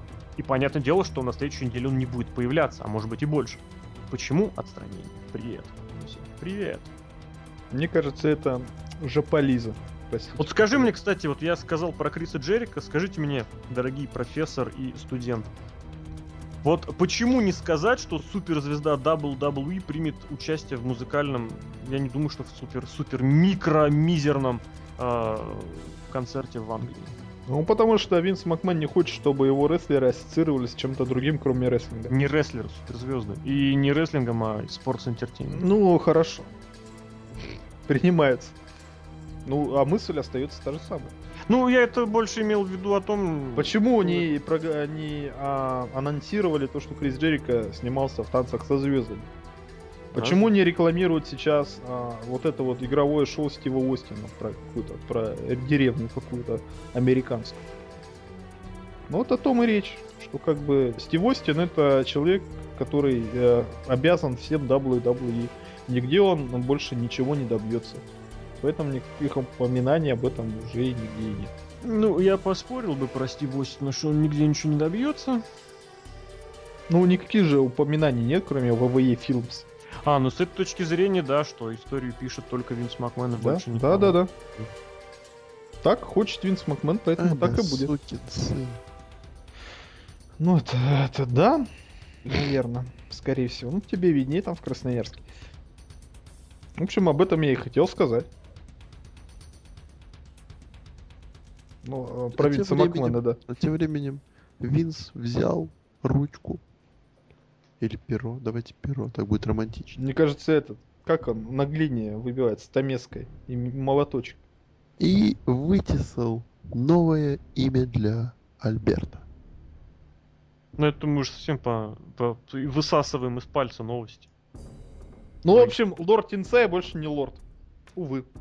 и понятное дело, что на следующей неделе он не будет появляться, а может быть и больше. Почему отстранение? Привет. Привет. Мне кажется, это жополиза. Простите. Вот скажи мне, кстати, вот я сказал про Криса Джерика, скажите мне, дорогие профессор и студент, вот почему не сказать, что суперзвезда WWE примет участие в музыкальном, я не думаю, что в супер-супер микро-мизерном э, концерте в Англии. Ну, потому что Винс Макмен не хочет, чтобы его рестлеры ассоциировались с чем-то другим, кроме рестлинга. Не рестлеры, суперзвезды. И не рестлингом, а спортс entertainment. Ну, хорошо. Принимается. Ну, а мысль остается та же самая. Ну, я это больше имел в виду о том... Почему они, прог- они а, анонсировали то, что Крис Джерика снимался в танцах со звездами? Почему не рекламируют сейчас а, вот это вот игровое шоу Стива Остина про какую-то, про деревню какую-то американскую? Ну вот о том и речь. что как бы Стив Остин это человек, который э, обязан всем WWE. Нигде он больше ничего не добьется. Поэтому никаких упоминаний об этом уже и нигде нет. Ну, я поспорил бы, прости, Остина, что он нигде ничего не добьется. Ну, никаких же упоминаний нет, кроме WWE Films. А, ну с этой точки зрения, да, что историю пишет только Винс Макмен и Да, больше да, никого. да, да. Так хочет Винс Макмен, поэтому А, так да, и будет. сукин сын. Ну, это, это да, наверное, скорее всего. Ну, тебе виднее там в Красноярске. В общем, об этом я и хотел сказать. Ну, э, про А тем Винса временем- Макмена, да. А тем временем Винс взял ручку или перо, давайте перо, так будет романтично. Мне кажется, этот, как он на глине выбивает, стамеской и молоточек. И вытесал новое имя для Альберта. Ну это мы уже совсем по, по- высасываем из пальца новости. Ну, в общем, лорд Тинсай больше не лорд. Увы.